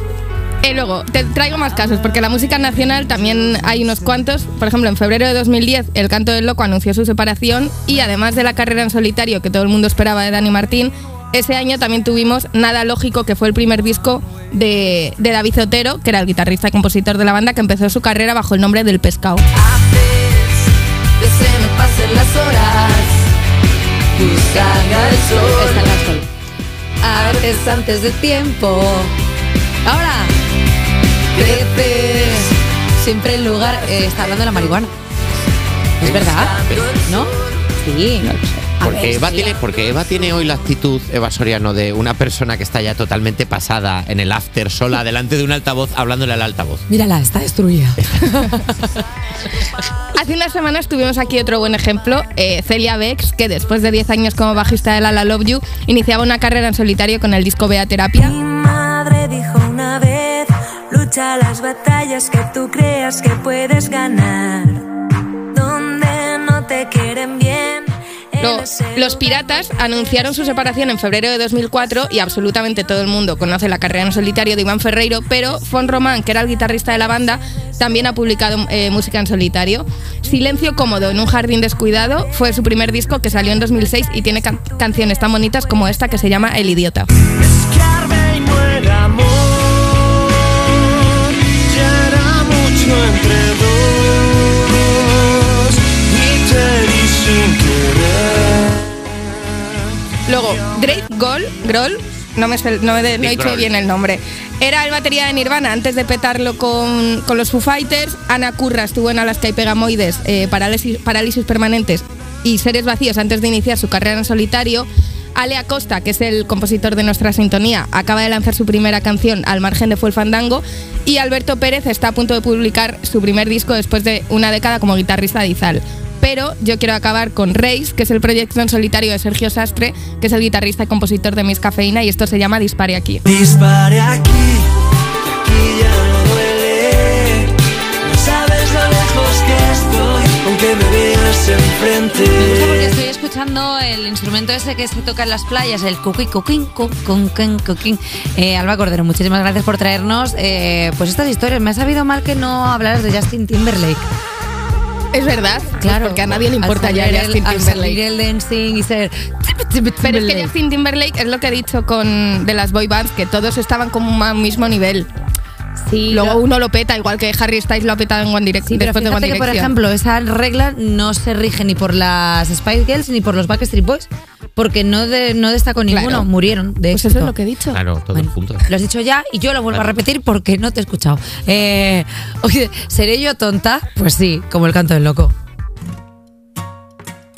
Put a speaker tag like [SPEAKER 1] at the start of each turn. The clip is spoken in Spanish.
[SPEAKER 1] Eh, luego, te traigo más casos, porque la música nacional también hay unos cuantos. Por ejemplo, en febrero de 2010, El Canto del Loco anunció su separación y además de la carrera en solitario que todo el mundo esperaba de Dani Martín, ese año también tuvimos Nada Lógico, que fue el primer disco de, de David Otero, que era el guitarrista y compositor de la banda, que empezó su carrera bajo el nombre del Pescado.
[SPEAKER 2] Haces que se me pasen las horas. Que salga el sol.
[SPEAKER 3] Sol. A veces antes de tiempo. Ahora. Creces. Siempre en lugar. eh, está hablando de la marihuana. Es verdad. ¿No? Sí. A
[SPEAKER 4] Porque
[SPEAKER 3] ver,
[SPEAKER 4] Eva,
[SPEAKER 3] sí.
[SPEAKER 4] tiene, porque Eva tiene hoy la actitud, Eva Soriano, de una persona que está ya totalmente pasada en el after, sola, delante de un altavoz, hablándole al altavoz.
[SPEAKER 3] Mírala, está destruida.
[SPEAKER 1] Hace unas semanas tuvimos aquí otro buen ejemplo, eh, Celia Bex, que después de 10 años como bajista de La La Love You, iniciaba una carrera en solitario con el disco Bea Terapia.
[SPEAKER 2] Mi madre dijo una vez, lucha las batallas que tú creas que puedes ganar. Donde no te quieren bien,
[SPEAKER 1] Lo- los Piratas anunciaron su separación en febrero de 2004 y absolutamente todo el mundo conoce la carrera en solitario de Iván Ferreiro, pero Fon Román, que era el guitarrista de la banda, también ha publicado eh, música en solitario. Silencio cómodo en un jardín descuidado fue su primer disco que salió en 2006 y tiene can- canciones tan bonitas como esta que se llama El Idiota. Drake Goll, Grohl, no me, no me de- no he dicho bien el nombre. Era el batería de Nirvana antes de petarlo con, con los Foo Fighters. Ana Curra estuvo en Alaska y Pegamoides, eh, parálisis, parálisis permanentes y seres vacíos antes de iniciar su carrera en solitario. Ale Acosta, que es el compositor de nuestra sintonía, acaba de lanzar su primera canción al margen de Fue el Fandango. Y Alberto Pérez está a punto de publicar su primer disco después de una década como guitarrista de Izal. Pero yo quiero acabar con Reis, que es el proyecto en solitario de Sergio Sastre, que es el guitarrista y compositor de Miss Cafeína, y esto se llama Dispare aquí.
[SPEAKER 5] Dispare aquí, aquí ya no duele. No sabes lo lejos que estoy, aunque me veas
[SPEAKER 3] Me gusta porque
[SPEAKER 5] enfrente.
[SPEAKER 3] estoy escuchando el instrumento ese que se toca en las playas, el cuqui cuquín, cu- cun, cun, cuquín. Eh, Alba Cordero, muchísimas gracias por traernos eh, pues estas historias. Me ha sabido mal que no hablaras de Justin Timberlake.
[SPEAKER 1] Es verdad, pues
[SPEAKER 3] Claro,
[SPEAKER 1] porque a nadie le importa ya
[SPEAKER 3] el-
[SPEAKER 1] Justin
[SPEAKER 3] al salir
[SPEAKER 1] Timberlake.
[SPEAKER 3] el dancing y ser.
[SPEAKER 1] Pero es que
[SPEAKER 3] Timberlake.
[SPEAKER 1] Justin Timberlake es lo que he dicho con de las boy bands, que todos estaban como al mismo nivel.
[SPEAKER 3] Sí,
[SPEAKER 1] Luego
[SPEAKER 3] lo-
[SPEAKER 1] uno lo peta, igual que Harry Styles lo ha petado en One Direction.
[SPEAKER 3] Sí,
[SPEAKER 1] después de One
[SPEAKER 3] fíjate que, por
[SPEAKER 1] Direction.
[SPEAKER 3] ejemplo, esa regla no se rige ni por las Spice Girls ni por los Backstreet Boys, porque no, de, no destacó ninguno,
[SPEAKER 1] Claro.
[SPEAKER 3] murieron. De
[SPEAKER 1] Pues eso
[SPEAKER 3] éxito.
[SPEAKER 1] es lo que he dicho.
[SPEAKER 4] Claro, todos
[SPEAKER 3] Bueno,
[SPEAKER 4] juntos.
[SPEAKER 3] Lo has dicho ya y yo lo vuelvo
[SPEAKER 4] Claro.
[SPEAKER 3] a repetir porque no te he escuchado. Eh, oye, ¿seré yo tonta? Pues sí, como el canto del loco.